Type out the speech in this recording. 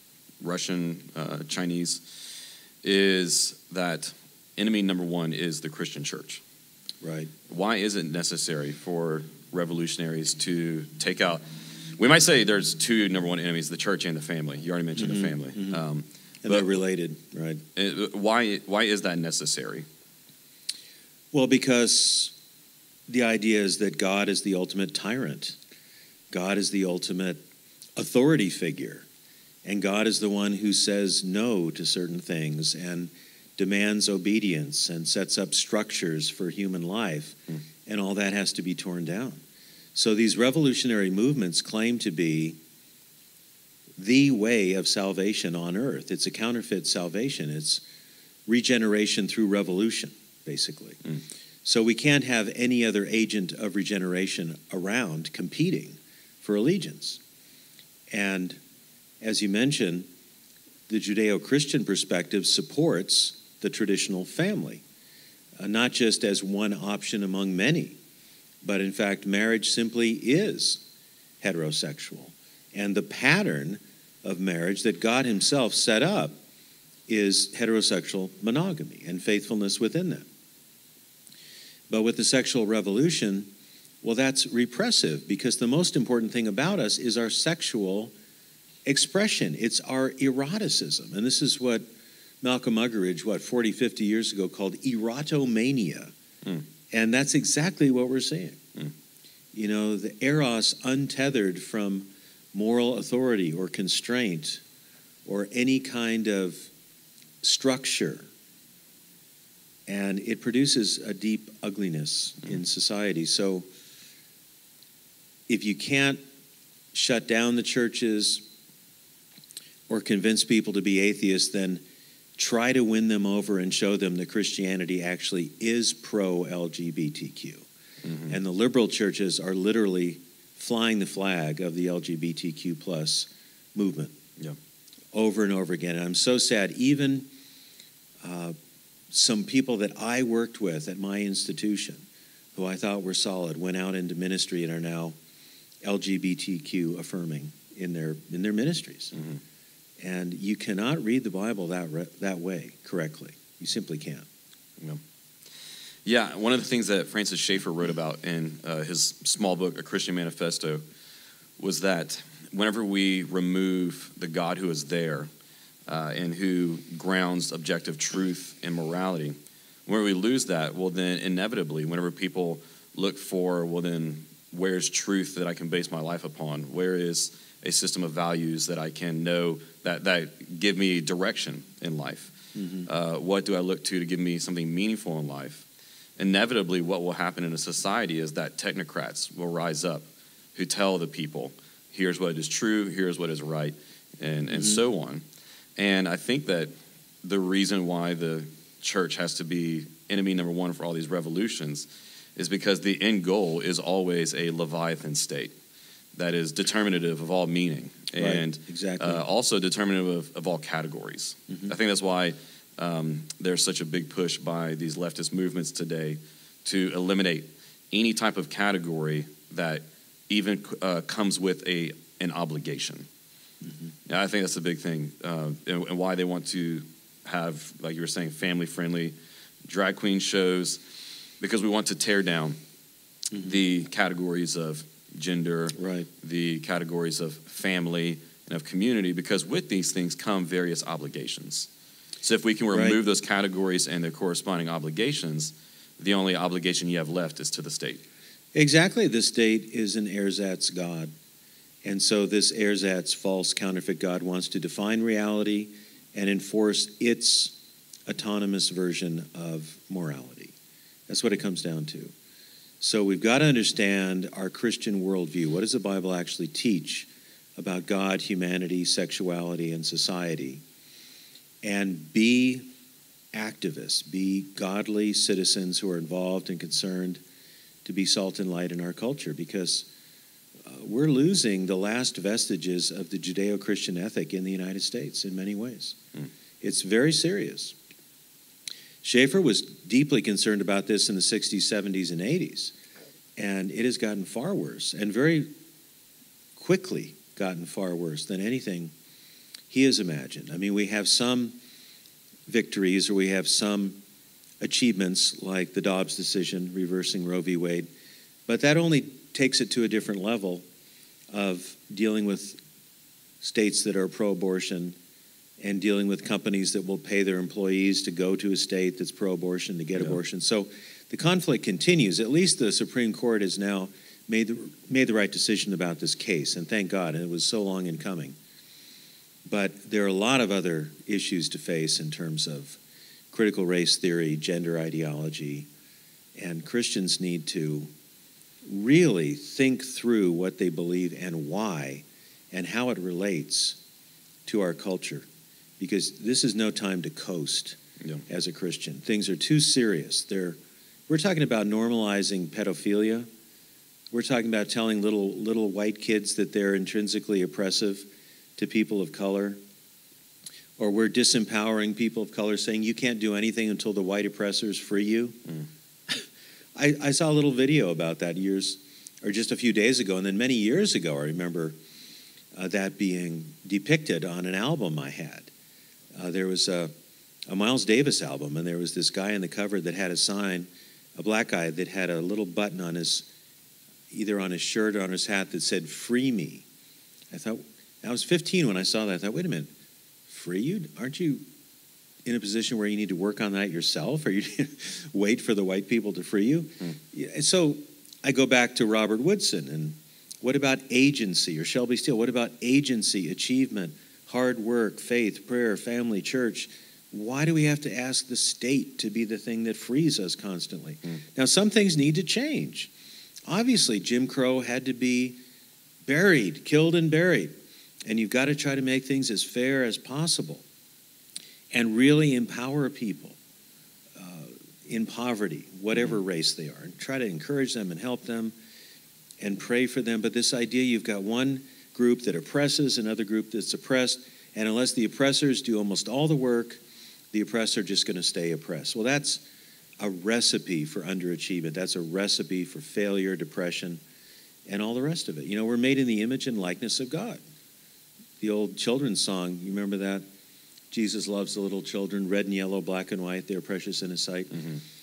Russian, uh, Chinese, is that enemy number one is the Christian church. Right. Why is it necessary for revolutionaries to take out? We might say there's two number one enemies: the church and the family. You already mentioned Mhm, the family. mhm. Um, And they're related, right? it- why? Why is that necessary? Well, because the idea is that God is the ultimate tyrant, God is the ultimate authority figure, and God is the one who says no to certain things and demands obedience and sets up structures for human life, Mm. and all that has to be torn down. So these revolutionary movements claim to be the way of salvation on earth. It's a counterfeit salvation. It's regeneration through revolution, basically. Mm. So we can't have any other agent of regeneration around competing for allegiance. And as you mentioned, the Judeo Christian perspective supports the traditional family, uh, not just as one option among many, but in fact, marriage simply is heterosexual. And the pattern of marriage that God Himself set up is heterosexual monogamy and faithfulness within that. But with the sexual revolution, well, that's repressive because the most important thing about us is our sexual expression. It's our eroticism. And this is what Malcolm Muggeridge, what, 40, 50 years ago, called erotomania. Mm. And that's exactly what we're seeing. Mm. You know, the eros untethered from moral authority or constraint or any kind of structure. And it produces a deep ugliness in society. So if you can't shut down the churches or convince people to be atheists, then try to win them over and show them that Christianity actually is pro LGBTQ. Mhm. And the liberal churches are literally flying the flag of the LGBTQ plus movement Yeah. over and over again. And I'm so sad. Even uh, some people that I worked with at my institution, who I thought were solid, went out into ministry and are now LGBTQ affirming in their in their ministries. Mhm. And you cannot read the Bible that re- that way correctly. You simply can't. Yeah, one of the things that Francis Schaeffer wrote about in uh, his small book, A Christian Manifesto, was that whenever we remove the God who is there uh, and who grounds objective truth and morality, when we lose that, well, then inevitably, whenever people look for, well, then where's truth that I can base my life upon? Where is a system of values that I can know that, that give me direction in life? Uh, what do I look to to give me something meaningful in life? Inevitably, what will happen in a society is that technocrats will rise up who tell the people, here's what is true, here's what is right, and, and so on. And I think that the reason why the church has to be enemy number one for all these revolutions is because the end goal is always a Leviathan state that is determinative of all meaning Right, and exactly. uh, also determinative of, of all categories. Mhm. I think that's why um, there's such a big push by these leftist movements today to eliminate any type of category that even uh, comes with a an obligation. Yeah, I think that's a big thing, uh, and, and why they want to have, like you were saying, family friendly drag queen shows, because we want to tear down the categories of gender, Right. the categories of family and of community, because with these things come various obligations. So if we can Right. remove those categories and their corresponding obligations, the only obligation you have left is to the state. Exactly. The state is an ersatz God. And so this ersatz false counterfeit God wants to define reality and enforce its autonomous version of morality. That's what it comes down to. So we've got to understand our Christian worldview. What does the Bible actually teach about God, humanity, sexuality, and society? And be activists, be godly citizens who are involved and concerned to be salt and light in our culture because we're losing the last vestiges of the Judeo Christian ethic in the United States in many ways. Mm. It's very serious. Schaeffer was deeply concerned about this in the 60s, 70s, and 80s. And it has gotten far worse, and very quickly gotten far worse than anything he has imagined. I mean, we have some victories or we have some achievements like the Dobbs decision reversing Roe v. Wade, but that only takes it to a different level of dealing with states that are pro abortion and dealing with companies that will pay their employees to go to a state that's pro abortion to get yeah. abortion. So the conflict continues. At least the Supreme Court has now made the, made the right decision about this case, and thank God, and it was so long in coming. But there are a lot of other issues to face in terms of critical race theory, gender ideology, and Christians need to really think through what they believe and why and how it relates to our culture because this is no time to coast yeah. as a Christian. Things are too serious. They're, we're talking about normalizing pedophilia. We're talking about telling little little white kids that they're intrinsically oppressive to people of color. Or we're disempowering people of color, saying you can't do anything until the white oppressors free you. Mm. I, I saw a little video about that years, or just a few days ago, and then many years ago, I remember uh, that being depicted on an album I had uh, there was a, a Miles Davis album, and there was this guy on the cover that had a sign, a black guy that had a little button on his, either on his shirt or on his hat that said "Free Me." I thought I was 15 when I saw that. I thought, wait a minute, free you? Aren't you in a position where you need to work on that yourself, or you wait for the white people to free you? Mm. So I go back to Robert Woodson and what about agency or Shelby Steele? What about agency, achievement, hard work, faith, prayer, family, church. Why do we have to ask the state to be the thing that frees us constantly? Mm. Now, some things need to change. Obviously, Jim Crow had to be buried, killed and buried. And you've got to try to make things as fair as possible and really empower people uh, in poverty, whatever mm. race they are, and try to encourage them and help them and pray for them. But this idea you've got one group that oppresses, another group that's oppressed. And unless the oppressors do almost all the work, the oppressed are just going to stay oppressed. Well, that's a recipe for underachievement. That's a recipe for failure, depression, and all the rest of it. You know, we're made in the image and likeness of God. The old children's song, you remember that? Jesus loves the little children, red and yellow, black and white, they're precious in his sight. Mm-hmm.